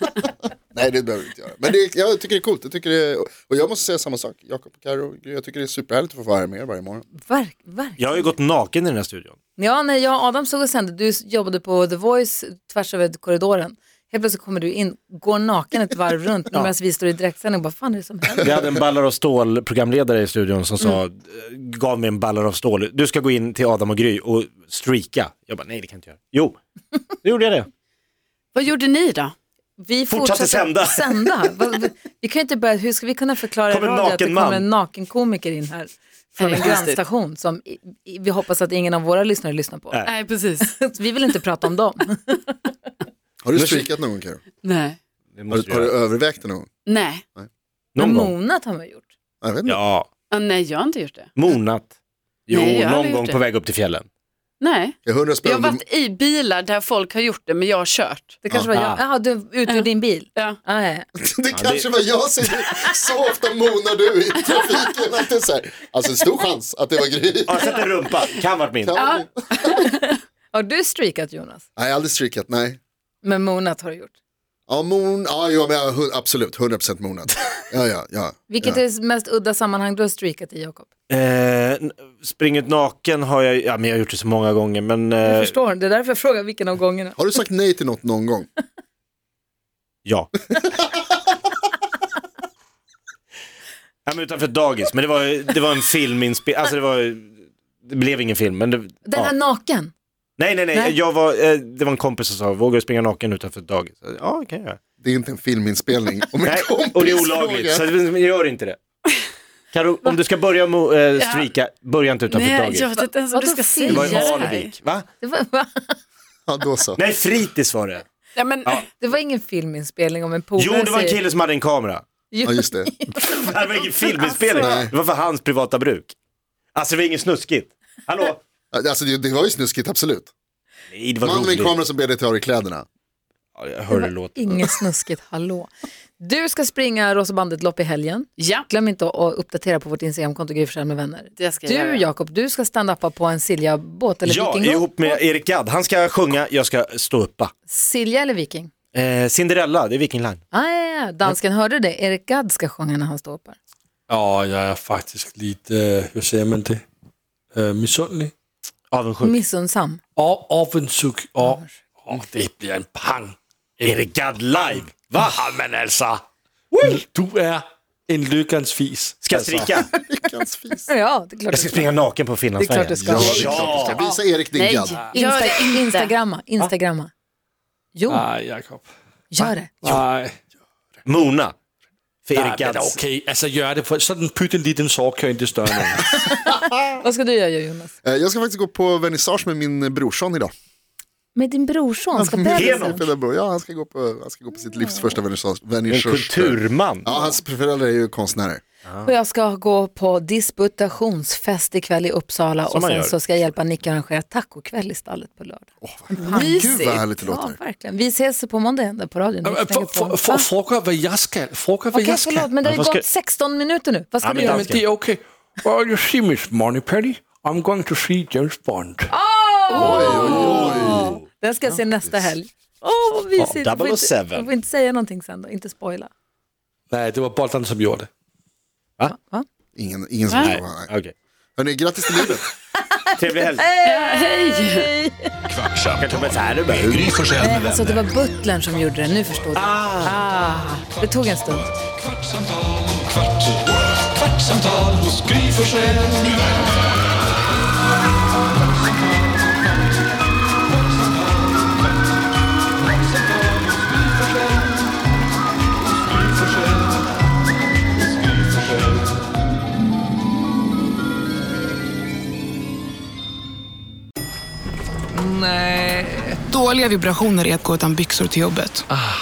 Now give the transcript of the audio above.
Nej det behöver du inte göra. Men det, är- jag tycker det är coolt, jag tycker det, är- och jag måste säga samma sak, Jakob och Karo, jag tycker det är superhärligt att få vara här med er varje morgon. Verk, verk. Jag har ju gått naken i den här studion. Ja, när jag och Adam såg och sände, du jobbade på The Voice tvärs över korridoren. Helt plötsligt kommer du in, går naken ett varv runt medan vi står i direktsändning och bara, fan är det som händer? Vi hade en Ballar av stål-programledare i studion som sa, Mm. eh, gav mig en Ballar av stål, du ska gå in till Adam och Gry och streaka. Jag bara, nej det kan jag inte göra. Jo, då gjorde jag det. Vad gjorde ni då? Vi Fortsatte sända. sända. Va- va- Vi kan ju inte börja, hur ska vi kunna förklara i Kommer en radio att det naken kommer man. en naken komiker in här från en Nej, grannstation som i, i, vi hoppas att ingen av våra lyssnare lyssnar på. Nej. Nej, precis. Vi vill inte prata om dem. Har du streakat någon gång Karo? Nej. det Har, måste du- har jag du göra. övervägt det någon gång? Nej. Men Någon gång. Monat har man gjort. Jag vet inte. Ja, Ja, nej, jag har inte gjort det. monat. Jo, Nej, jag har någon aldrig gjort gång det. på väg upp till fjällen. Nej. Jag har hundra Jag har spänn, varit i bilar där folk har gjort det, men jag har kört. Det kanske var Ah. jag. Jaha, du ut ur din bil. Ja. Ah, ja, ja. det kanske var jag som så ofta monar du i trafiken. Att det är så här. Alltså en stor chans att det var Gry. Ja, sett en rumpa, kan varit min. Ja. Har du streakat Jonas? Nej, aldrig streakat, nej. Men Monat har du gjort. Ja, mon, ja, ja men, jag- hu- absolut, 100% monad. Ja, ja, ja. Vilket ja. är det mest udda sammanhang du har streakat i Jakob? Eh, n- spring ut naken har jag, ja men jag har gjort det så många gånger men Jag eh, förstår, det är därför jag frågar vilken av gångerna. Har du sagt nej till något någon gång? ja. ja men utanför dagis, men det var, det var en filminspelning, alltså det var, det blev ingen film men det, Den här ja. naken, Nej, nej, nej. Nej. Jag var, eh, det var en kompis som sa, vågar du springa naken utanför dagis? Ja, det kan jag göra. Det är inte en filminspelning. Oh Om en Nej, kompis och det är olagligt, så frågar. det- gör inte det. Karo, om du ska börja mo- eh, streaka, börja inte utanför Nej, dagis. jag vet inte ens vad du Vadå ska fri? säga. Det var i jag- Hanevik, va? Det var, va? Ja, då så. Nej, fritids var det. Ja, men, det var ingen filminspelning om en polare Jo, det var en säger- kille som hade en kamera. Ja, just det. Det här var ingen filminspelning, Alltså. det var för hans privata bruk. Alltså det var inget snuskigt. Hallå? Alltså, det, det var ju snuskigt, absolut. Nej, det var Man med en roligt. kamera som ber dig ta av dig kläderna. Ja, Jag hörde låten. Inget snuskigt, hallå. Du ska springa Rosa Bandet-lopp i helgen. ja, Glöm inte att uppdatera på vårt Instagramkonto Gry Forssell med vänner. det ska jag Du göra. Jakob, du ska stand uppa på en Silja-båt eller Ja, vikingbåt. ihop med Erik Gadd. Han ska sjunga, jag ska stå uppa. Silja eller viking? Eh, Cinderella, det är Viking Line. Ah, ja, ja. Dansken, hörde du det? Erik Gadd ska sjunga när han står på. Ja, jeg er faktisk lidt, øh, hvad siger man det, øh, misundelig. Mm. Avundsjuk. Missunnsam. Og offensug, og åh, det bliver en pang. Erik Gadd live. Hvad har man altså? Du er en lykkens fis. Ska jag stricka? Veckans fis. Ja, det är klart Jag ska springa naken på Det är klart Finlandsfärjan. du ska. Ja, det är klart du ska. Visa Erik din Nej, gadd. gör Insta- det inte. Instagramma, Instagramma. Jo, Ah. Nej, Jacob. gör det. Nej. Mona. För Nej, Erik men Gadds. okay, altså gør det, for sådan en pytte lille den sår kan ikke større end. Vad ska du göra Jonas? Eh, Jag ska faktiskt gå på vernissage med min brorson idag. Med din brorson, ska Mm. Heno. bebisen. Pedagog. Ja, han ska gå på, han ska gå på sitt livs första vernissage. En vernissage. kulturman. Ja, hans föräldrar är ju konstnärer. Och jag ska gå på disputationsfest ikväll i Uppsala Som och man sen gör. så ska jag hjälpa Nick arrangera tacokväll i stallet på lördag. Gud vad härligt det låter. Ja, verkligen. Vi ses på måndag igen på radion. Mix Øh, For, for, Megapol. for, Va? foregår, hvad jeg skal. Foregår, hvad Okej, jeg skal. förlåt, men det har ju Vad ska- gått 16 minuter nu. Vad ska Ja, du men göra? Jamen, det er okay. Well, you see, Miss Money Penny, I'm going to see James Bond. Den ska jag se nästa helg. Åh, vad mysigt. Ja, Jag får inte- 007. Jag får inte säga någonting sen då, inte spoila. Nej, det var Bolton, som gjorde det. Ingen, ingen som förstår. vad han är. Okej. Hörni, grattis till livet. Trevlig helg. Kvartsamtal Här är det med Gry Forssell med Alltså det vänner. var butlern som gjorde det, nu förstår du. Ah. Det tog en stund. Kvartsamtal, kvart, kvartsamtal hos Gry Forssell med vänner. Dåliga vibrationer är att gå utan byxor till jobbet.